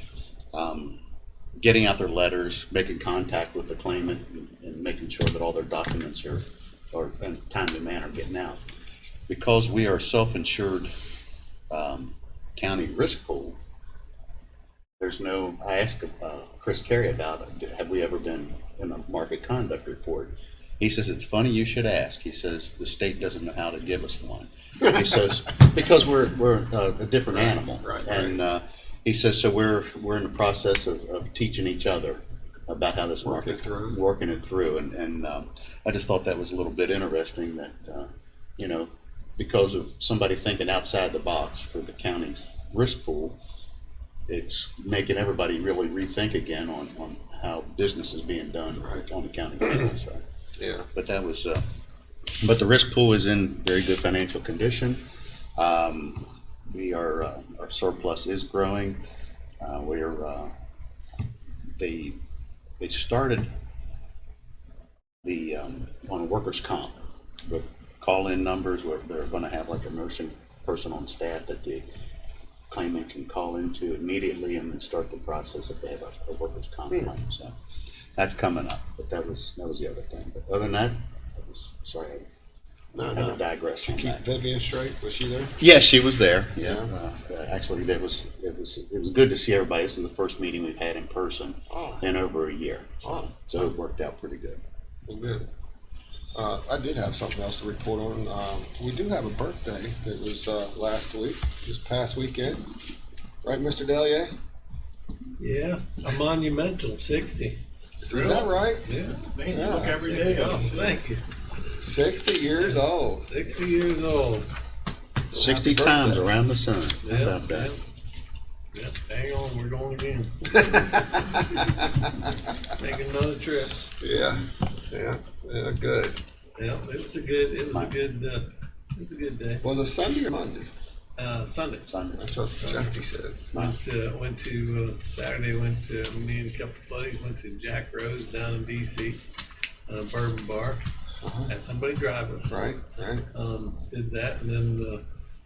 um, getting out their letters, making contact with the claimant, and- and making sure that all their documents are, are in a timely manner getting out. Because we are self-insured um, county risk pool, there's no, I asked uh, Chris Carey about, it. have we ever been in a market conduct report? He says, it's funny you should ask. He says, the state doesn't know how to give us one. He says, because we're, we're uh, a different animal. right, right. And uh, he says, so we're, we're in the process of, of teaching each other about how this Working market, it through. working it through. And, and um, I just thought that was a little bit interesting that, uh, you know, because of somebody thinking outside the box for the county's risk pool, it's making everybody really rethink again on, on how business is being done Right. on the county. level, so. Yeah, But that was, uh, but the risk pool is in very good financial condition. Um, we are, uh, our surplus is growing. Uh, we are, uh, they, they started the, um, on workers' comp with call-in numbers where they're gonna have like a nursing person on staff that the claimant can call into immediately and then start the process if they have a, a workers' comp Hmm. claim, so. That's coming up, but that was, that was the other thing. But other than that, I was, sorry, I no, had to no. digress from Keep that. Vivian straight, was she there? Yeah, she was there. Yeah. Uh, uh, actually, that was it was it was good to see everybody. This is the first meeting we've had in person Oh. in over a year, Oh, so it worked out pretty good. well, good. Uh, I did have something else to report on. Um, we do have a birthday that was, uh, last week, this past weekend. Right, Mr. Delier? Yeah, a monumental sixty. Is that right? Yeah. Man, you look every day up. Thank you. Sixty years old. Sixty years old. Sixty birthday. times around the sun. How Yeah, about that? yeah. Yeah, hang on, we're going again. Make another trip. Yeah, yeah, yeah, good. Yeah, it was a good, it was a good, uh, it was a good day. Was it Sunday or Monday? Uh, Sunday. Sunday. That's what Jackie said. Went to, went to, uh, Saturday, went to, me and a couple of buddies, went to Jack Rose down in DC, uh, Bourbon Bar. Uh-huh. Had somebody drive us. Right, right. um, did that, and then, uh,